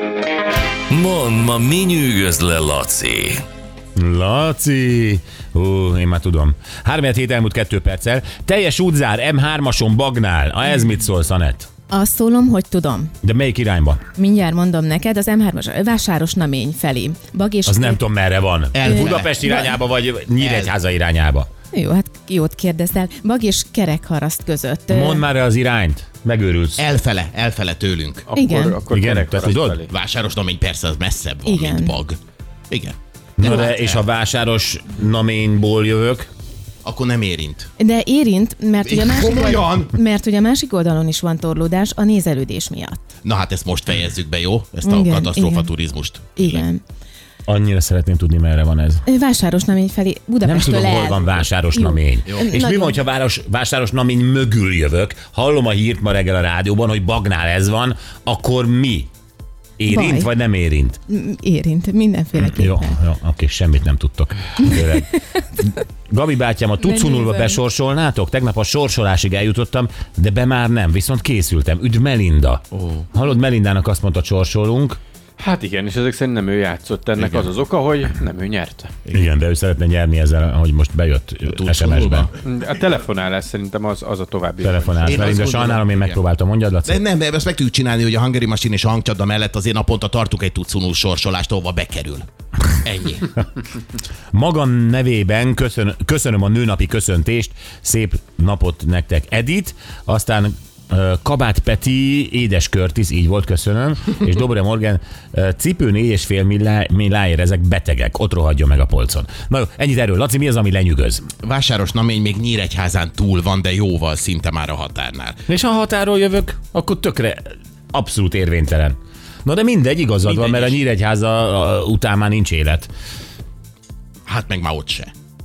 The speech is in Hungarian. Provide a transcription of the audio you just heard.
Mond, ma mi nyűgöz le, Laci? Laci! Ó, én már tudom. 3 hét elmúlt 2 perccel. Teljes útzár M3-ason Bagnál. A ez mit szól, Szanet? Azt szólom, hogy tudom. De melyik irányba? Mindjárt mondom neked, az M3-as vásáros namény felé. Bag és Az nem tudom merre van. Elfele. Budapest irányába vagy Nyíregyháza irányába? Jó, hát jót kérdezel. Bag és kerekharaszt között. Ö, Mondd már az irányt. Megőrülsz. Elfele, elfele tőlünk. Akkor, Igen. Akkor Igen, kerek tehát haraszt tudod? felé. Vásáros domény persze az messzebb van, Igen. mint bag. Igen. Na de, hát és el. ha vásáros naményból jövök, Akkor nem érint. De érint, mert ugye, a másik Komolyan? oldalon, mert ugye a másik oldalon is van torlódás a nézelődés miatt. Na hát ezt most fejezzük be, jó? Ezt a Igen, katasztrófa igen. turizmust. Igen. annyira szeretném tudni, merre van ez. Ö, Vásáros namény felé Nem Budapestől tudom, el. hol van vásáros Jó. namény. Jó. És mi Nagyon. van, ha város, vásáros namény mögül jövök, hallom a hírt ma reggel a rádióban, hogy Bagnál ez van, akkor mi? Érint, Baj. vagy nem érint? Érint, mindenféleképpen. Jó, jó, oké, semmit nem tudtok. Tényleg. Gabi bátyám, a tucunulva Menjünk be. besorsolnátok? Tegnap a sorsolásig eljutottam, de be már nem, viszont készültem. Üdv Melinda. Hallod, Melindának azt mondta, sorsolunk. Hát igen, és ezek szerint nem ő játszott. Ennek az az oka, hogy nem ő nyerte. Igen, de ő szeretne nyerni ezzel, hogy most bejött SMS-ben. A telefonálás szerintem az, az a további. Telefonálsz, Én azt Melinda, gondolom, sajnálom, én igen. megpróbáltam, mondjad, Laci. De nem, de ezt meg tudjuk csinálni, hogy a Hungary Machine és a hangcsapda mellett azért naponta tartunk egy tucunú sorsolást, ahova bekerül. Ennyi. Magam nevében köszön, köszönöm a nőnapi köszöntést, szép napot nektek, Edit, aztán ö, Kabát Peti, Édes Körtis, így volt, köszönöm, és Dobre Morgan, ö, cipő 4,5 millá- milláért, ezek betegek, ott rohadjon meg a polcon. Na jó, ennyit erről. Laci, mi az, ami lenyűgöz? Vásáros namény még Nyíregyházán túl van, de jóval szinte már a határnál. És ha határól jövök, akkor tökre abszolút érvénytelen. Na de mindegy, igazad Mindegy van, mert a is. Nyíregyháza ö, után már nincs élet. Hát meg már ott se.